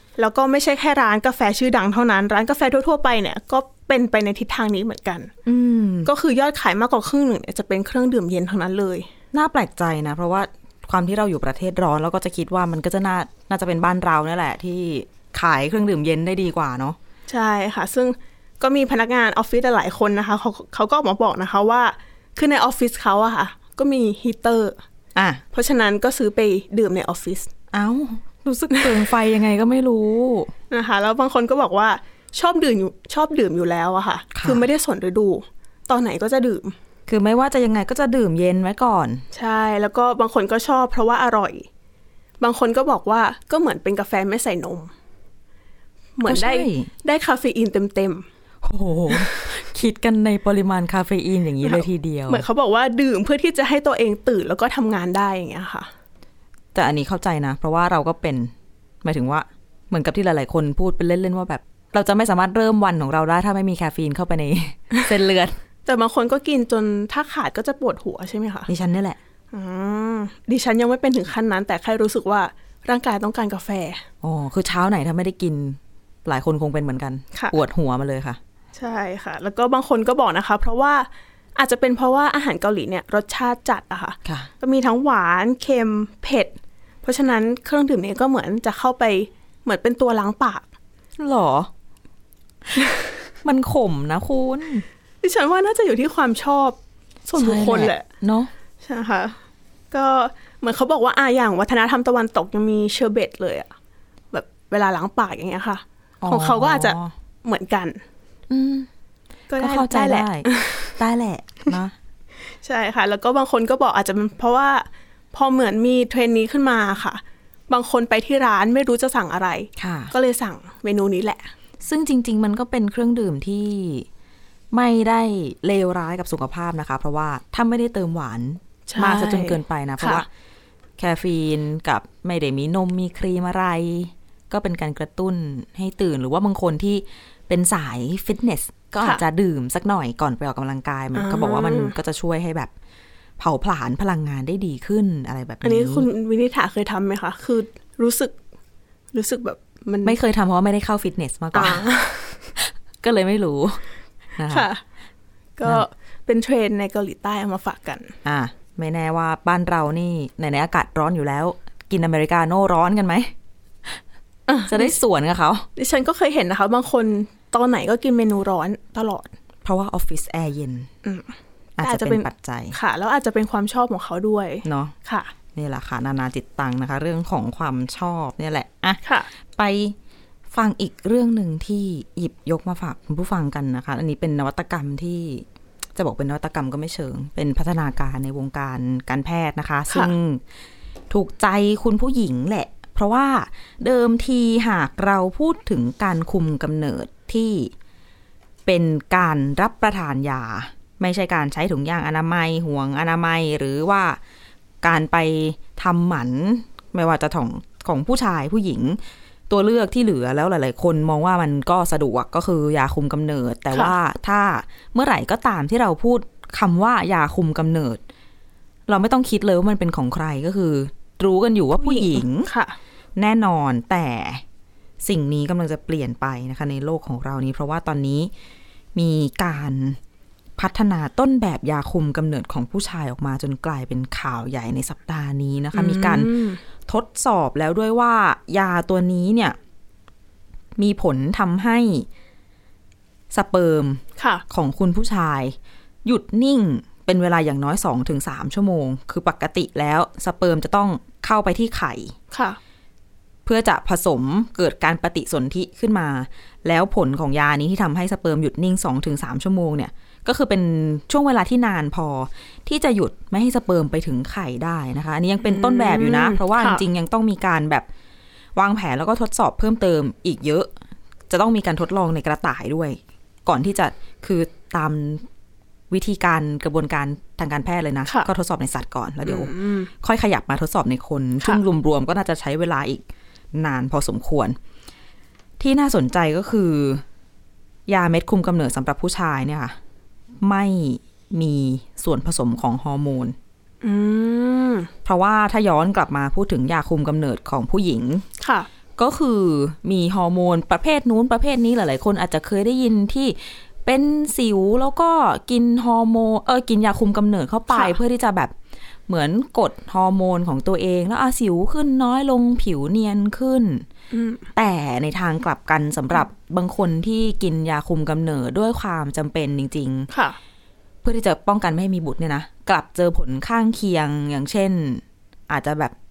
แล้วก็ไม่ใช่แค่ร้านกาแฟชื่อดังเท่านั้น ร้านกาแฟทั่วๆไปเนี่ยก็เป็นไปในทิศทางนี้เหมือนกัน อืม ก็คือยอดขายมากกว่าครึ่งหนึ่งเนี่ยจะเป็นเครื่องดื่มเย็นทั้งนั้นเลย น่าแปลกใจนะ เพราะว่าความที่เราอยู่ประเทศร้อนแล้วก็จะคิดว่ามันก็จะน่าน่าจะเป็นบ้านเราเนี่ยแหละ ที่ขายเครื่องดื่มเย็นได้ดีกว่าเนาะ ใช่ค่ะ ซึ่งก็มีพนักงานออฟฟิศหลายๆคนนะคะเขาเขาก็ออกมาบอกนะคะว่าคือในออฟฟิศเขาอะค่ะ ก็มีฮีเตอร์ อ่ะ เพราะฉะนั้นก็ซื้อไปดื่มในออฟฟิศ เอ้ารู้สึกเปลืองไฟยังไงก็ไม่รู้ นะคะแล้วบางคนก็บอกว่าชอบดื่มอยู่ชอบดื่มอยู่แล้วอะค่ะ ค่ะ คือไม่ได้สนฤดู ตอนไหนก็จะดื่ม คือไม่ว่าจะยังไงก็จะดื่มเย็นไว้ก่อน ใช่แล้วก็บางคนก็ชอบเพราะว่าอร่อย บางคนก็บอกว่าก็เหมือนเป็นกาแฟไม่ใส่นม เหมือนได้ ก็ใช่ ได้คาเฟอีนเต็ม โอ้โห คิดกันในปริมาณคาเฟอีนอย่างนี้เลยทีเดียว ๆเหมือนเขาบอกว่าดื่มเพื่อที่จะให้ตัวเองตื่นแล้วก็ทำงานได้อย่างเงี้ยค่ะ แต่อันนี้เข้าใจนะ เพราะว่าเราก็เป็น หมายถึงว่า เหมือนกับที่หลาย ๆ คนพูดเป็นเล่น ๆ ว่าแบบ เราจะไม่สามารถเริ่มวันของเราได้ ถ้าไม่มีคาเฟอีนเข้าไปใน เส้นเลือด แต่บางคนก็กินจนถ้าขาดก็จะปวดหัวใช่ไหมคะ ดิฉันเนี่ยแหละ อ อืมดิฉันยังไม่เป็นถึงขั้นนั้น แต่แค่รู้สึกว่าร่างกายต้องการกาแฟ อ๋อคือเช้าไหนถ้าไม่ได้กิน หลายคนคงเป็นเหมือนกัน ค่ะ ปวดหัวมาเลยค่ะ ใช่ค่ะ แล้วก็บางคนก็บอกนะคะ เพราะว่าอาจจะเป็นเพราะว่าอาหารเกาหลีเนี่ยรสชาติจัดอะค่ะ ค่ะ ก็มีทั้งหวานเค็มเผ็ด เพราะฉะนั้นเครื่องดื่มเนี้ก็เหมือนจะเข้าไปเหมือนเป็นตัวล้างปาก หรอ มันขมนะคุณ ดิฉันว่าน่าจะอยู่ที่ความชอบส่วนบุคคลแหละ เนาะ ใช่ค่ะก็เหมือนเขาบอกว่าอ่ะอย่างวัฒนธรรมตะวันตกยังมีเชอร์เบตเลยอะแบบเวลาล้างปากอย่างเงี้ยค่ะ ของเขาก็อาจจะเหมือนกัน อืม ก็ ก็ ได้ เข้าใจ ได้แหละ ได้ ได้แหละนะ ใช่ค่ะ แล้วก็บางคนก็บอกอาจจะเป็นเพราะว่า พอเหมือนมีเทรนด์นี้ขึ้นมาค่ะ บางคนไปที่ร้านไม่รู้จะสั่งอะไร ค่ะ ก็เลยสั่งเมนูนี้แหละ ซึ่งจริง ๆ มันก็เป็นเครื่องดื่มที่ไม่ได้เลวร้ายกับสุขภาพนะคะ เพราะว่าถ้าไม่ได้เติมหวาน ใช่ มากซะจนเกินไปนะ เพราะ ค่ะ ว่าแคฟีนกับไม่ได้มีนมมีครีมอะไร ก็เป็นการกระตุ้นให้ตื่น หรือว่าบางคนที่เป็นสายฟิตเนส ก็อาจจะดื่มสักหน่อยก่อนไปออกกำลังกายมันก็บอกว่ามันก็จะช่วยให้แบบเผาผลาญพลังงานได้ดีขึ้นอะไรแบบ อันนี้ นี้ คุณวินิษฐาเคยทำไหมคะ คือรู้สึกรู้สึกแบบมัน ไม่เคยทำเพราะว่าไม่ได้เข้าฟิตเนสมาก่อ อ่าน ก็เลยไม่รู้นะคะ ค่ะ ก็เป็นเทรนด์ในเกาหลีใต้เอามาฝากกัน อ่ะไม่แน่ว่าบ้านเรานี่ในในๆอากาศร้อนอยู่แล้ว กินอเมริกาโน่ร้อนกันไหม จะได้สวนกับเขา ดิฉันก็เคยเห็นนะคะ บางคนตอนไหนก็กินเมนูร้อนตลอด เพราะว่าออฟฟิศแอร์เย็น อืม อาจจะ อาจจะเป็เป็น น ปัจจัย ค่ะ แล้วอาจจะเป็นความชอบของเขาด้วย เนาะ ค่ะ นี่แหละค่ะ นานาจิตตังนะคะ เรื่องของความชอบเนี่ยแหละอ่ะ ค่ะ ไปฟังอีกเรื่องหนึ่งที่หยิบยกมาฝากคุณผู้ฟังกันนะคะ อันนี้เป็นนวัตกรรมที่จะบอกเป็นนวัตกรรมก็ไม่เชิง เป็นพัฒนาการในวงการการแพทย์นะคะ ซึ่งถูกใจคุณผู้หญิงแหละ เพราะว่าเดิมทีหากเราพูดถึงการคุมกำเนิดที่เป็นการรับประทานยา ไม่ใช่การใช้ถุงยางอนามัยห่วงอนามัยหรือว่าการไปทำหมันไม่ว่าจะของของผู้ชายผู้หญิง ตัวเลือกที่เหลือแล้วหลาย ๆ คนมองว่ามันก็สะดวกก็คือยาคุมกำเนิด แต่ ค่ะ ว่าถ้าเมื่อไหร่ก็ตามที่เราพูดคำว่ายาคุมกำเนิด เราไม่ต้องคิดเลยว่ามันเป็นของใครก็คือ รู้กันอยู่ว่าผู้หญิง ค่ะ แน่นอนแต่สิ่งนี้กำลังจะเปลี่ยนไปนะคะ ในโลกของเรานี้ เพราะว่าตอนนี้มีการพัฒนาต้นแบบยาคุมกำเนิดของผู้ชายออกมาจนกลายเป็นข่าวใหญ่ในสัปดาห์นี้นะคะ มีการ อืม ทดสอบแล้วด้วยว่ายาตัวนี้เนี่ย มีผลทำให้สเปิร์ม ค่ะ ของคุณผู้ชาย หยุดนิ่งเป็นเวลาอย่างน้อย 2-3 ชั่วโมง คือปกติแล้วสเปิร์มจะต้องเข้าไปที่ไข่ ค่ะ เพื่อจะผสมเกิดการปฏิสนธิขึ้นมา แล้วผลของยานี้ที่ทำให้สเปิร์มหยุดนิ่ง 2-3 ชั่วโมงเนี่ย ก็คือเป็นช่วงเวลาที่นานพอ ที่จะหยุดไม่ให้สเปิร์มไปถึงไข่ได้นะคะ อันนี้ยังเป็นต้นแบบอยู่นะ อืม เพราะว่าจ ค่ะ ริงๆยังต้องมีการแบบวางแผนแล้วก็ทดสอบเพิ่มเติมอีกเยอะ จะต้องมีการทดลองในกระต่ายด้วย ก่อนที่จะคือตามวิธีการกระบวนการทางการแพทย์เลยนะ ค่ะ ก็ทดสอบในสัตว์ก่อนแล้วเดี๋ยว อืม ค่อยขยับมาทดสอบในคน ค่ะ ซึ่งรวมๆก็น่าจะใช้เวลาอีกนานพอสมควร ที่น่าสนใจก็คือ ยาเม็ดคุมกำเนิดสำหรับผู้ชายเนี่ยค่ะ ไม่มีส่วนผสมของฮอร์โมน อืม เพราะว่าถ้าย้อนกลับมาพูดถึงยาคุมกำเนิดของผู้หญิง ค่ะ ก็คือมีฮอร์โมนประเภทนู้นประเภทนี้หลายๆ คนอาจจะเคยได้ยินที่เป็นสิวแล้วก็กินฮอร์โมนเออกินยาคุมกำเนิดเข้าไป ค่ะ เพื่อที่จะแบบเหมือนกดฮอร์โมนของตัวเอง แล้วอาสิวขึ้นน้อยลงผิวเนียนขึ้น อืม แต่ในทางกลับกันสำหรับบางคนที่กินยาคุมกำเนิดด้วยความจำเป็นจริง ๆ ค่ะ เพื่อที่จะป้องกันไม่ให้มีบุตรเนี่ยนะกลับเจอผลข้างเคียงอย่างเช่น อาจจะแบบ